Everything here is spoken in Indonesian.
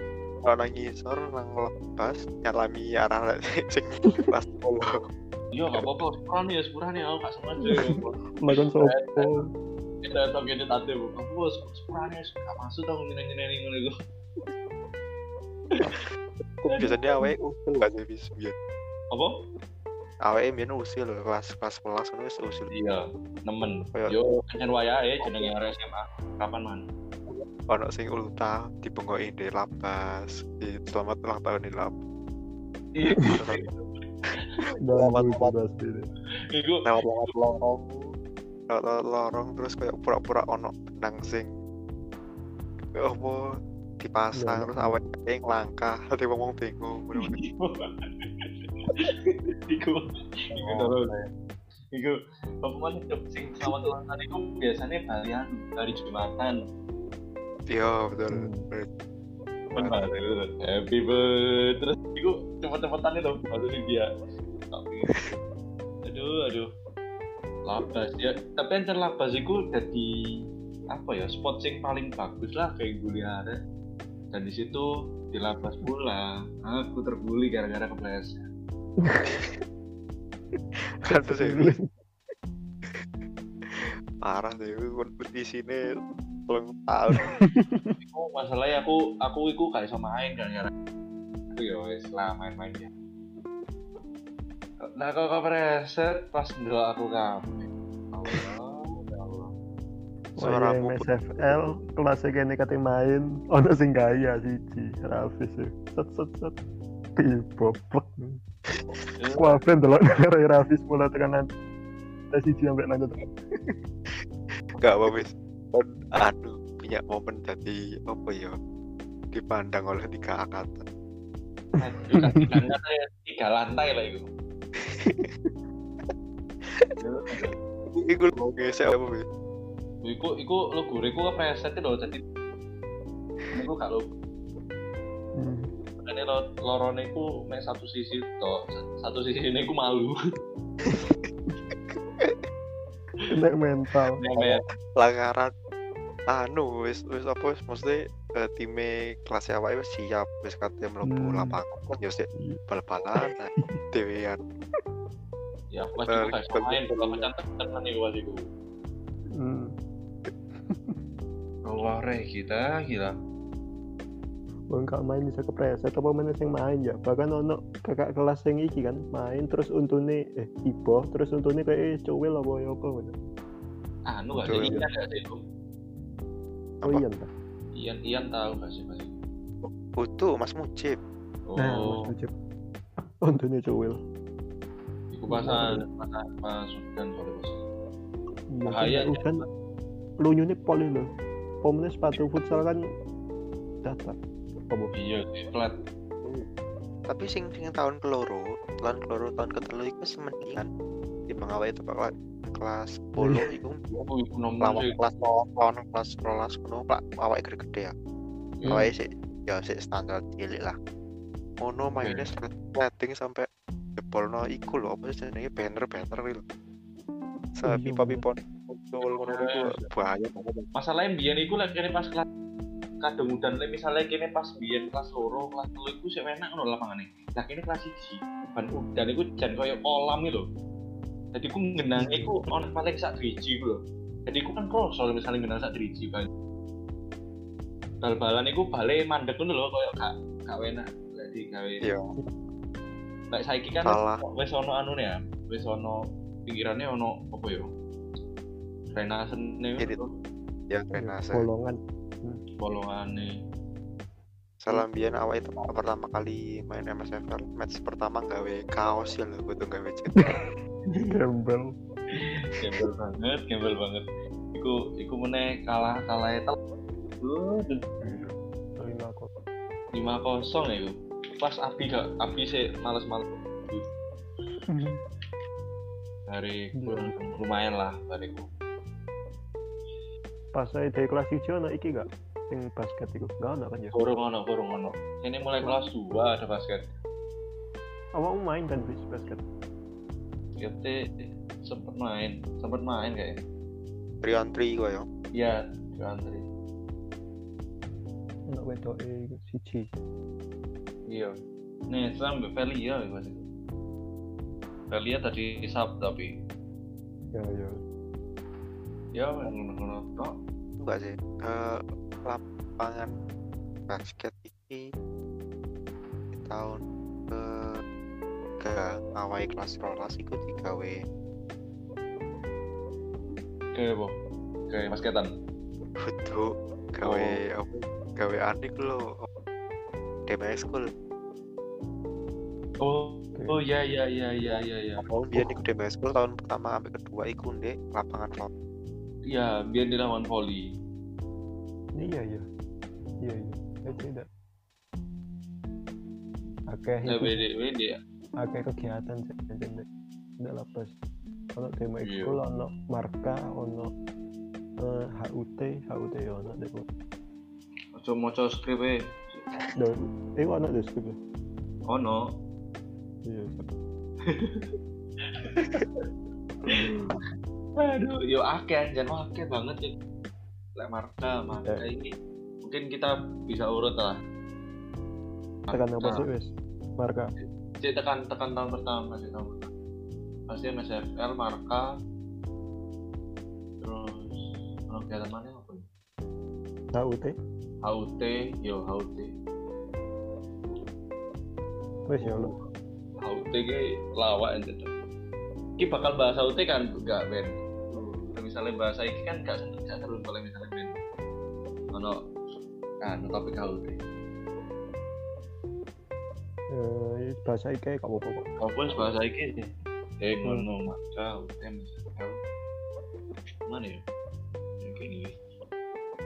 Kalau nang ngisor nang lepas nyalami arah sing kelas 10. Iya gak apa-apa sepurah nih ya sepurah nih aku gak sengaja ya Makan sopo. kita tau gini tante bu. Aku bos sepurah nih gak masuk tau nyenen nyenen ngono iku. Biasanya awake usil gak sih bis? Apa? Awake biyen usil lho, kelas kelas 11 kan wis usil. iya nemen. Yo kancan wayahe jenenge arek SMA kapan man? Ono sing ulta dibengkoki di lapas selamat ulang tahun di lapas iya Iku. lewat lewat lorong. Lewat lewat lorong terus kayak pura-pura ono benang sing apa dipasang Iya. terus awet yang langkah hati ngomong bingung iku. Iku. Terus. iku apa man sing selamat ulang tahun iku biasanya balian hari Jumatan. Iya betul. Hmm. Benar happy birthday. Terus iku cepet-cepetan itu sih dia. Aduh aduh. Labas ya. Tapi enten labas iku jadi apa ya spot sing paling bagus lah kayak gue ada dan di situ di labas pula. Aku terbuli gara-gara kepleset terus ya parah deh kompetisinya ulang tahun oh masalahnya aku aku iku gak bisa main gara-gara itu ya wes lah main-main ya nah kok kepleset pas ndelok aku kabeh Allah ya Allah Suaramu MSFL kelasnya kene kate main ono sing gaya siji Rafis ya. Set set set. Diboblok. Kuafen delok karo Rafis mulai tekanan. Tes siji sampai lanjut. gak apa aduh punya momen jadi apa ya dipandang oleh tiga angkatan tiga lantai, tiga lantai lah itu. Iku mau gesek apa wis Iku, iku lo gue, iku kepreset loh, jadi iku gak lo, Hmm. ini lo lorone iku mek satu sisi toh, satu sisi ini iku malu. Nek mental. Nek langaran anu wis wis apa wis mesti eh, time kelas awake wis siap wis katanya mlebu Hmm. lapangan yo sik bal-balan nah, dewean ya gak bisa main, kalau macam tenan iku. Hmm. Allah re kita gila. Wong gak main bisa kepreset apa mana sing main ya. Bahkan ono kakak kelas sing iki kan main terus untune eh ibo terus untune kayak cuwil apa ya apa ngono. Anu gak sih, iya. Ian gak sih itu? Oh iya entah. Ian, Ian tahu gak sih pas itu? Utuh Mas Mujib Nah, Oh, Mas Najib. Untune cuwil. iku pasan, pasan, pas dan sore. Iya, Bahaya, kan udan lunyune poli lho. Pomene sepatu futsal kan datar. Apa? Iya, sih, flat. tapi sing sing tahun keloro tahun keloro tahun ketelu iku semendingan di awake itu kelas kelas 10 iku. Aku iku nomor lawan sih. kelas lawan kelas rolas kuno pak. Awake gede-gede ya. Hmm. awake sih ya sih standar cilik lah. Ngono mainnya setting sampai jebolno iku lho apa sih jenenge? Banner banner itu Oh, iya, pipa pipa bahaya masalahnya biyen iku lek kene pas kelas kadang udan lek misalnya kene pas biyen kelas loro kelas telu iku sik enak ngono lapangane lah kene kelas 1 ban udan iku jan koyo kolam iki lho. Jadi ku ngenangi iku ono paling sak driji lho. Jadi aku kan cross kalau misalnya minang sak driji ban bal-balan iku balik mandek ngono lho koyo gak gak enak jadi gawe iya. Nek saiki kan wis ono anune ya, wis ono pinggirannya ono apa ya? Renasene Jadi- ngono ya renase bolongan bolongane. salam biyen awak itu pertama kali main MSFL match pertama gawe kaos ya lho butuh gawe jet gembel Gembel banget, gembel banget. Iku iku meneh kalah kalah tel. lima kosong ya iku. Pas Abi gak Abi sih males-males dari kurang lumayan lah bariku. Pas saya dari kelas hijau ono iki gak sing basket iku gak ono kan ya Kurung ono, kurung ono. Ini mulai kelas 2 ada basket. awakmu main kan bis basket Kita sempet main, sempet main kayak. triantri gua ya Iya, di antri. ono wedoke iku siji Iya. Nih, sampai Velia ya mas. Velia tadi sub tapi ya ya ya ngono-ngono tok. enggak sih. Eh, lapangan basket ini di tahun ke ke awal kelas rolas iku digawe. Kayak apa? Kayak basketan. foto gawe apa? Gawe anik lo DMS school. Oh, oh ya ya ya ya ya ya. tahun biar iku DMS school tahun pertama sampai kedua iku ndek. Lapangan voli Iya, biar dilawan volley. iya iya iya iya eh tidak akeh Ya beda ya. akeh kegiatan ndek ndek lapas ono demo Iya. ekskul ono marka ono eh, HUT HUT ya ono dek Ojo moco skrip e. do iku ono deh skrip Ono. iya Aduh, yo akeh anjan akeh banget ya. Lek marka, marka ini mungkin kita bisa urut lah. tekan apa Marka. sih wes marka Cek tekan tekan tahun pertama sih tahun pertama. Pasti MSFL marka terus kegiatan mana apa ya? HUT HUT, yo HUT. wes ya lo HUT ki lawak tuh. Ki bakal bahas HUT kan enggak Ben. Misalnya bahasa iki kan gak seru gak seru kalau misalnya Ben. Ono kan topik HUT. eh bahasa iki gak apa-apa kok Apa bahasa iki? Eh ngono maka MSFL. Mana ya? Ya kayak gini.